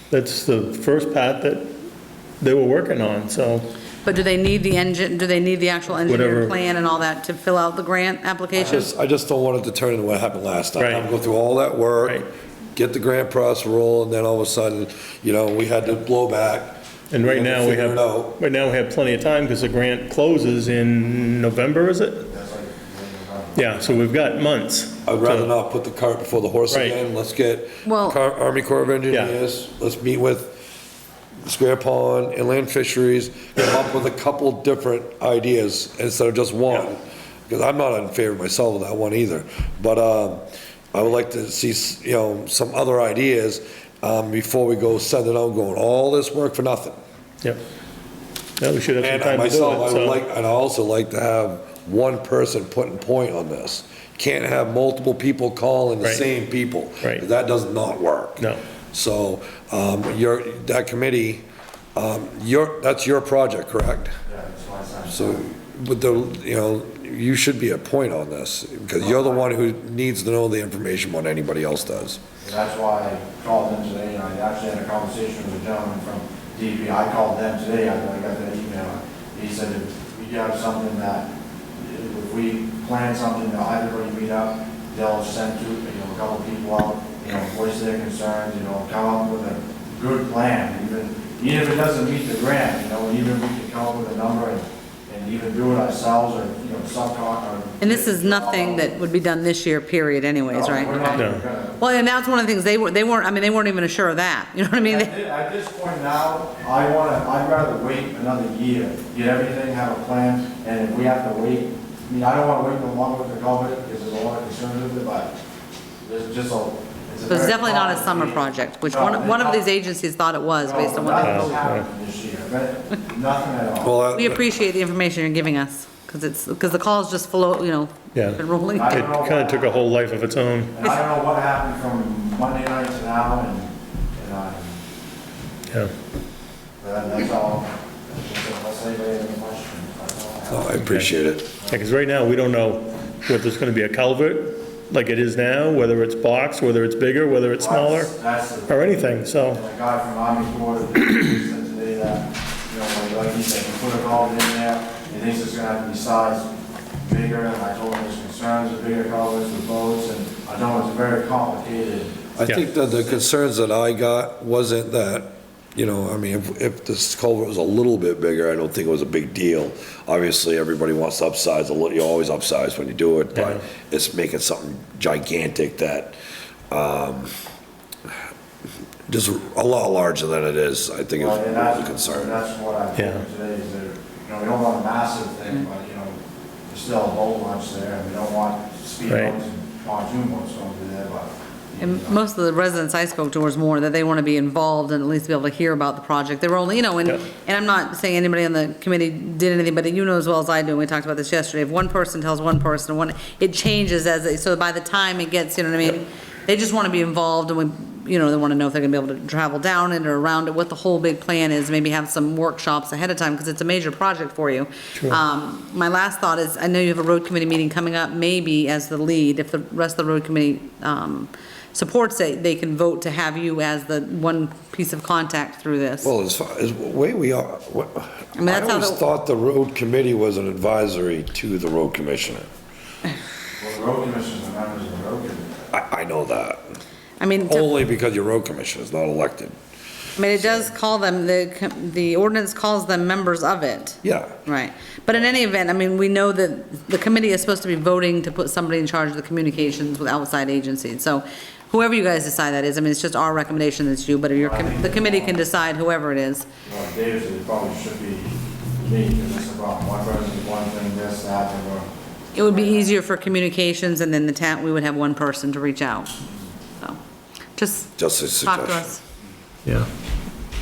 That's the first part that they were working on, so But do they need the engine, do they need the actual engineer Whatever. plan and all that to fill out the grant application? Just, I just don't want it to turn into what happened last time. Right. I'm Go through all that work, Right. get the grant process rolling, then all of a sudden, you know, we had to blow back. And right had to now, we figure have, it out. right now, we have plenty of time because the grant closes in November, is it? Yeah, so we've got months. I'd rather to- not put the cart before the horse Right. again. Let's get Well- Car- Army Corps of Engineers, let's meet with Square Pond, Inland Fisheries, come up with a couple different ideas instead of just one. Because I'm not in favor myself of that one either. But um, I would like to see, s- you know, some other ideas um, before we go send it out going, all this work for nothing. Yep. Yeah, we should have some And time to do it, myself, I would so- like, I'd also like to have one person putting point on this. Can't have multiple people calling the Right. same people. Right. That does not work. No. So, um, your, that committee, um, your, that's your project, correct? So, but the, you know, you should be a point on this, because you're the one who needs to know the information when anybody else does. And That's why I called them today, and I actually had a conversation with a gentleman from DEP. I called them today, I I got that email. He said, if we have something that, if we plan something, that everybody meet up, they'll send two, you know, a couple people out, you know, voice their concerns, you know, come up with a good plan, even, even if it doesn't meet the grant, you know, even if we can come up with a number and, and even do it ourselves, or, you know, subcon, or. And this is nothing that would be done this year, period anyways, No, right? we're not No. gonna- Well, and that's one of the things, they were, they weren't, I mean, they weren't even sure of that, you know what I mean? At They- thi- at this point now, I want to, I'd rather wait another year, get everything, have a plan, and if we have to wait, I mean, I don't want to wait no longer with the government, because there's a lot of concerns with it, but there's just a. it's a But it's very definitely not a summer complicated- project, which No, one, one of it's these agencies thought it was, not- based on no, what they Nothing's told. happened this year, but nothing at all. Well, We that- appreciate the information you're giving us, because it's, because the calls just flow, you know, Yeah. been rolling. I It don't know kind of why. took a whole life of its own, And I don't know what happened from Monday night to now, and, and I, yeah. but that's all. Unless anybody has any questions, that's all I have. oh, I appreciate it. Because right now, we don't know whether it's going to be a culvert like it is now, whether it's box, whether it's bigger, whether it's smaller, That's the- or anything, so. And a guy from Army Corps said today that, you know, like he said, he put a culvert in there, he thinks it's gonna have to be sized bigger, and I told him his concerns are bigger culverts with boats, and I know it's very complicated. I Yeah. think that the concerns that I got wasn't that, you know, I mean, if, if this culvert was a little bit bigger, I don't think it was a big deal. Obviously, everybody wants to upsize a little, you always upsize when you do it, but it's making something gigantic that, um, just a lot larger than it is, I think is And that's- the concern. That's what I told him Yeah. today, is that, you know, we don't want a massive thing, but, you know, there's still a whole bunch there, and we don't want speed Right. boats and pontoon boats over there, but. you And know. most of the residents I spoke to was more that they want to be involved and at least be able to hear about the project. They were only, you know, and, Yep. and I'm not saying anybody on the committee did anything, but you know as well as I do, and we talked about this yesterday, if one person tells one person, one, it changes as, they- so by the time it gets, you know what I mean? They just want to be involved and we, you know, they want to know if they're going to be able to travel down it or around it, what the whole big plan is, maybe have some workshops ahead of time, because it's a major project for you. Um, my last thought is, I know you have a road committee meeting coming up, maybe as the lead, if the rest of the road committee, um, supports it, they can vote to have you as the one piece of contact through this. Well, as far as, way we are, wh- mean, I that's how always the- thought the road committee was an advisory to the road commissioner. Well, the road commissioners are members of the road committee. I, I know that. I mean, to- Only because your road commissioner is not elected. I mean, it does call them, the, co- the ordinance calls them members of it. Yeah. Right. But in any event, I mean, we know that the committee is supposed to be voting to put somebody in charge of the communications with outside agencies. So whoever you guys decide that is, I mean, it's just our recommendation that's you, but your, com- the committee can decide whoever it is. Well, Dave's, it probably should be me, because it's about one person, one thing, this, that, and we're. It would be easier for communications and then the town, we would have one person to reach out. So, just Just a talk to suggestion. us. Yeah.